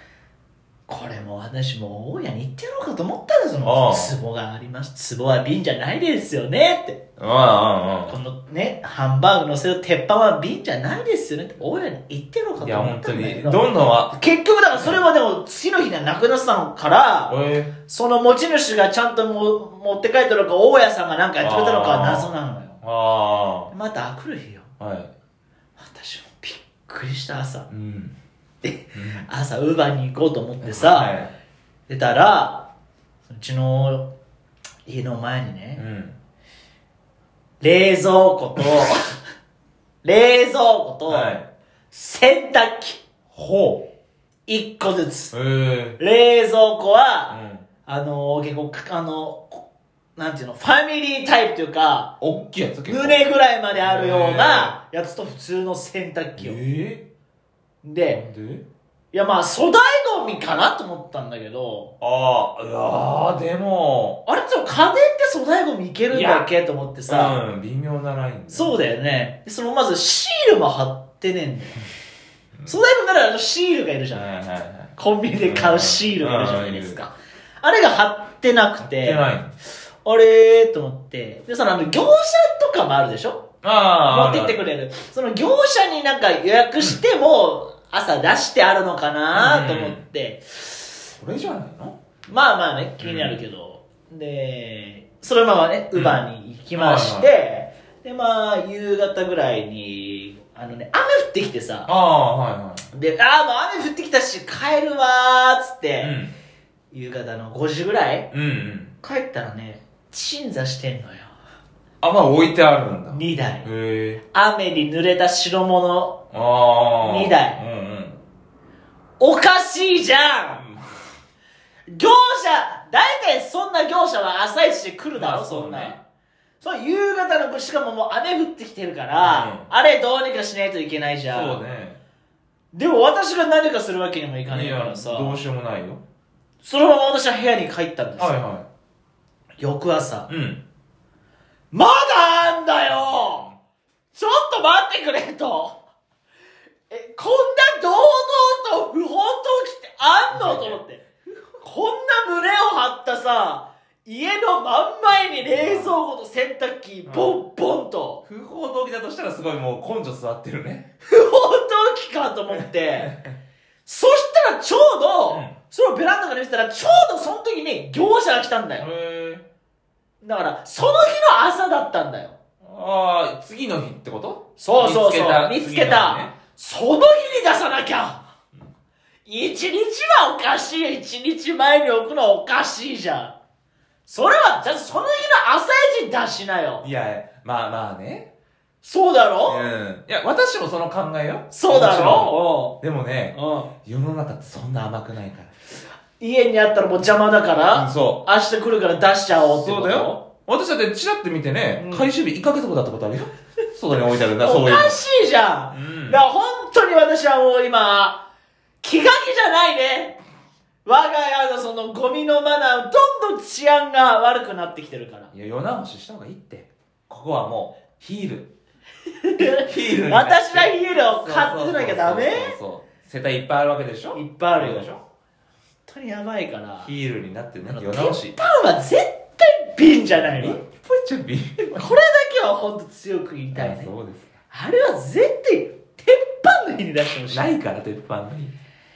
これもう私もう大家に言ってやろうかと思ったんですあもあん。壺があります。壺は瓶じゃないですよねって。うんうんこのね、ハンバーグのせる鉄板は瓶じゃないですよねって大家に言ってやろううかんいとや思っ本た当んだけにど。どんどんは結局だからそれはでも次の日にはなくなってたのから、えその持ち主がちゃんとも持って帰ったのか、大家さんがなんかやってくれたのかは謎なのよ。あまた来る日よ。あはい私もびっくりした朝うんでうん朝ウーバーに行こうと思ってさ、はい出たらうちの家の前にね、うん冷蔵庫と 冷蔵庫とはい洗濯機ほ1個ずつうへえ冷蔵庫うは、んあのー結構かあのこなんていうのファミリータイプというかおっきいやつ結構胸ぐらいまであるようなやつと普通の洗濯機を、ええでなんでいやまあ粗大ゴミかなと思ったんだけどああいやーでもあれちょっと家電って粗大ゴミいけるんだっけと思ってさ、うん微妙なラインそうだだよねでそのまずシールも貼ってねえんだよ粗大ゴミならあのシールがいるじゃない、はいはいはいコンビニで買うシールがいるじゃないですか、あれが貼ってなくやっててないのあれーと思ってでそのあの業者とかもあるでしょ持ああってってくれるその業者になんか予約しても 朝出してあるのかなと思って、これじゃないのまあまあね、気になるけど。で、そのままね、うんウバーに行きまして、で、まあ、夕方ぐらいに、あのね、雨降ってきてさあ、あはで、ああ、もう雨降ってきたし、帰るわーっつっいはいて、夕方の5時ぐらい、うんうんうん帰ったらね、鎮座してんのよ。あまあ置いてあるんだへ2台。え雨に濡れた白物、ああ二台うんうんおかしいじゃん業者、大体そんな業者は朝一で来るだろ、まあそんなそうねそれ夕方のしかももう雨降ってきてるから、あれどうにかしないといけないじゃんそうねでも私が何かするわけにもいかないいかやらさどうしようもないよそのまま私は部屋に帰ったんですよ、はいは翌朝いうんまだあんだよちょっと待ってくれと。え、こんな堂々と不法投棄ってあんのと思って。こんな胸を張ったさ、家の真ん前に冷蔵庫と洗濯機、ボンボンと、不法動機だとしたらすごいもう根性座ってるね不法投棄かと思って。そしたらちょうど、うんそれをベランダから見てたら、ちょうどその時に業者が来たんだよ。へえだから、その日の朝だったんだよ。ああ次の日ってことそうそう見つけそうた見つけたその日に出さなきゃ一日はおかしいよ一日前に置くのはおかしいじゃんそれはじゃあその日の朝一に出しなよいやまあまあねそうだうろ、んいや私もその考えよそうだもろちろんでもねうんうん世の中ってそんな甘くないから家にあったらもう邪魔だから、うんそ明日来るから出しちゃおうってことそうだよ私だってチラって見てね、うん回収日1ヶ月後だったことあるよ 外に置いてあるなおそういうかしいじゃん、うんだから本当に私はもう今気が気じゃないね我が家のそのゴミのマナーどんどん治安が悪くなってきてるからのいや世直しした方がいいってここはもうヒー ルヒールになって私がヒールを買ってなきゃダメそうそうそうそう世帯いっぱいあるわけでしょいっぱいあるよでしょ本当にやばいからヒールになってねあの世直し鉄板は絶対瓶じゃないビのッこポイチャビッれだけは本当強く言いたいねそうであれは絶対鉄板の日に出してほすしいないから鉄板の日